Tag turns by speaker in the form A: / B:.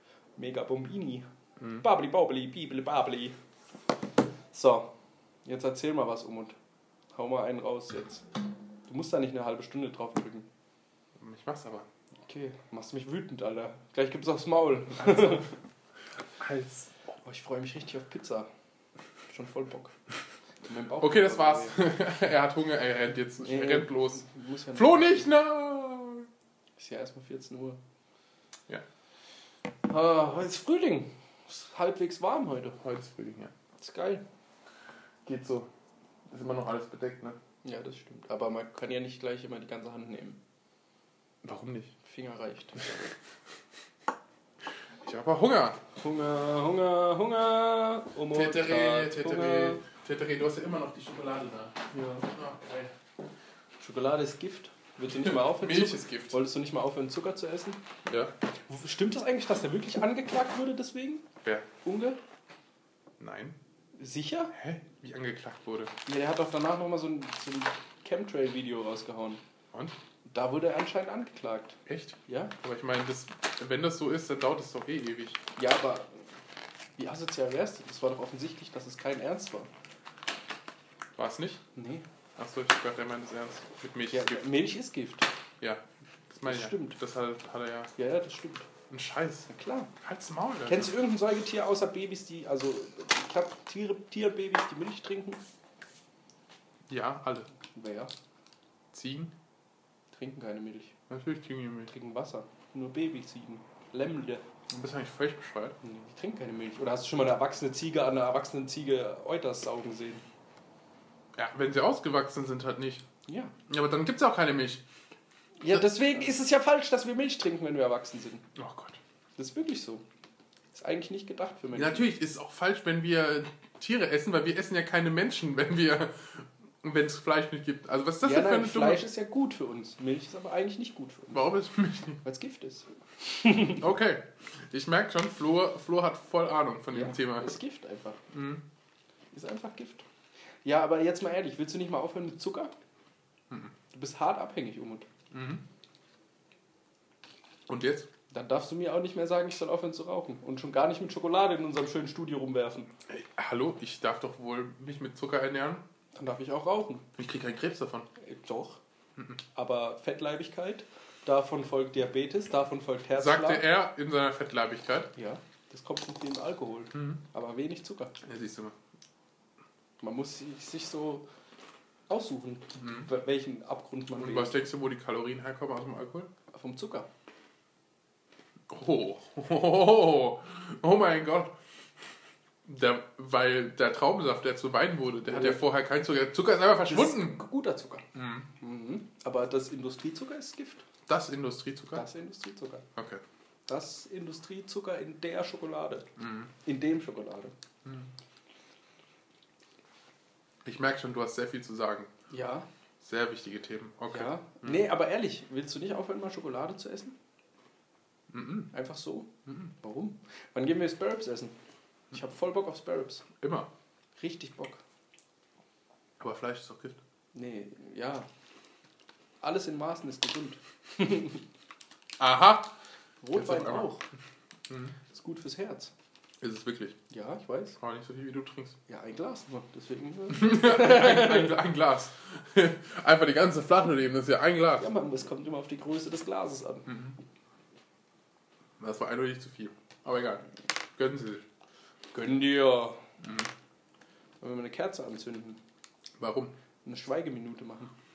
A: Mega Bombini. Babli, babli, bibli, babli. So, jetzt erzähl mal was, Umut. Hau mal einen raus jetzt. Du musst da nicht eine halbe Stunde drauf drücken.
B: Ich mach's aber.
A: Okay, machst mich wütend, Alter. Gleich gibt's aufs Maul.
B: Als.
A: Oh, ich freue mich richtig auf Pizza. Schon voll Bock. Mein Bauch-
B: Okay, das war's. er hat Hunger, er rennt jetzt,
A: Nee.
B: rennt los.
A: Muss ja
B: Flo nicht, nein!
A: Ist ja erstmal 14 Uhr.
B: Ja.
A: Ah, heute ist Frühling. Ist halbwegs warm heute.
B: Heute ist Frühling, ja.
A: Ist geil.
B: Geht so. Ist immer noch alles bedeckt, ne?
A: Ja, das stimmt. Aber man kann ja nicht gleich immer die ganze Hand nehmen.
B: Warum nicht?
A: Finger reicht.
B: Ich hab aber Hunger.
A: Hunger, Hunger, Hunger. Um
B: Tetere, Tetere, Tetere, du hast ja immer noch die Schokolade da.
A: Ja.
B: Ah, geil.
A: Schokolade ist Gift. Willst du nicht mal aufhören?
B: Milch
A: Zucker-
B: ist Gift.
A: Wolltest du nicht mal aufhören, Zucker zu essen?
B: Ja?
A: Stimmt das eigentlich, dass er wirklich angeklagt wurde deswegen?
B: Wer?
A: Unge?
B: Nein.
A: Sicher?
B: Hä? Wie angeklagt wurde.
A: Ja, der hat doch danach nochmal so ein, so ein Chemtrail-Video rausgehauen.
B: Und?
A: Da wurde er anscheinend angeklagt.
B: Echt?
A: Ja?
B: Aber ich meine, das, wenn das so ist, dann dauert es doch eh ewig.
A: Ja, aber wie asozial wärst du? Das war doch offensichtlich, dass es kein Ernst war.
B: War es nicht?
A: Nee.
B: Achso, ich dachte, er meint es ernst. Mit Milch.
A: Ja,
B: es gibt-
A: Milch ist Gift.
B: ja. Das meine ich.
A: Das
B: ja.
A: stimmt.
B: Das hat, hat er ja.
A: Ja, ja, das stimmt.
B: Ein Scheiß.
A: Na klar.
B: Halt's Maul, Alter.
A: Kennst du irgendein Säugetier außer Babys, die, also ich glaube, Tiere, Tierbabys, die Milch trinken?
B: Ja, alle.
A: Wer?
B: Ziegen?
A: Trinken keine Milch.
B: Natürlich Ziegen die Milch.
A: Trinken Wasser. Nur Babyziegen. Lämmle.
B: Du bist eigentlich völlig bescheuert.
A: Nee, die trinken keine Milch. Oder hast du schon mal eine erwachsene Ziege an einer erwachsenen Ziege Euters saugen sehen?
B: Ja, wenn sie ausgewachsen sind, halt nicht.
A: Ja.
B: Ja, aber dann gibt's ja auch keine Milch.
A: Ja, deswegen ist es ja falsch, dass wir Milch trinken, wenn wir erwachsen sind.
B: Oh Gott.
A: Das ist wirklich so. Ist eigentlich nicht gedacht für Menschen.
B: Ja, natürlich ist es auch falsch, wenn wir Tiere essen, weil wir essen ja keine Menschen, wenn wir wenn es Fleisch nicht gibt. Also was ist das
A: ja,
B: denn für
A: nein,
B: eine
A: Fleisch
B: dumme...
A: ist ja gut für uns. Milch ist aber eigentlich nicht gut für uns,
B: Warum ist Milch nicht?
A: weil es Gift ist.
B: Okay. Ich merke schon, Flo, Flo hat voll Ahnung von dem
A: Ja,
B: Thema.
A: Ist Gift einfach.
B: Mhm.
A: Ist einfach Gift. Ja, aber jetzt mal ehrlich, willst du nicht mal aufhören mit Zucker?
B: Mhm.
A: Du bist hart abhängig, Umut.
B: Und jetzt?
A: Dann darfst du mir auch nicht mehr sagen, ich soll aufhören zu rauchen. Und schon gar nicht mit Schokolade in unserem schönen Studio rumwerfen.
B: Ey, hallo, ich darf doch wohl mich mit Zucker ernähren?
A: Dann darf ich auch rauchen.
B: Ich kriege keinen Krebs davon.
A: Äh, Doch.
B: Mhm.
A: Aber Fettleibigkeit, davon folgt Diabetes, davon folgt Herzschlag.
B: Sagte er in seiner Fettleibigkeit.
A: Ja, das kommt mit dem Alkohol.
B: Mhm.
A: Aber wenig Zucker.
B: Ja, siehst du mal.
A: Man muss sich sich so aussuchen, wel- welchen Abgrund man
B: Mhm. Und
A: will.
B: was denkst du, wo die Kalorien herkommen aus dem Alkohol?
A: Vom Zucker.
B: Oh, oh, oh, oh mein Gott. Der, weil der Traubensaft, der zu Wein wurde, der hat ja vorher keinen Zucker. Der Zucker ist einfach verschwunden.
A: Das ist guter Zucker.
B: Mhm.
A: Mhm. Aber das Industriezucker ist Gift.
B: Das Industriezucker?
A: Das Industriezucker.
B: Okay.
A: Das Industriezucker in der Schokolade.
B: Mhm.
A: In dem Schokolade.
B: Ich merke schon, du hast sehr viel zu sagen.
A: Ja,
B: Sehr wichtige Themen. Okay.
A: ja. Nee, aber ehrlich, willst du nicht aufhören, mal Schokolade zu essen?
B: Mhm.
A: Einfach so? Warum? Wann gehen wir Sparrows essen? Ich habe voll Bock auf Sparrows.
B: Immer.
A: Richtig Bock.
B: Aber Fleisch ist doch Gift.
A: Nee, ja. Alles in Maßen ist gesund.
B: Aha!
A: Rotwein
B: auf einmal.
A: auch.
B: Mhm.
A: Ist gut fürs Herz.
B: Ist es wirklich.
A: Ja, ich weiß.
B: Aber nicht so viel, wie du trinkst.
A: Ja, ein Glas nur. Deswegen. äh,
B: Ein, ein, ein Glas. Einfach die ganze Flasche nehmen, das ist ja ein Glas. Mhm.
A: Ja, man, es kommt immer auf die Größe des Glases an.
B: Das war eindeutig zu viel. Aber egal. Gönnen Sie sich.
A: Gönn dir. Hm. Wollen wir mal eine Kerze anzünden?
B: Warum?
A: Eine Schweigeminute machen.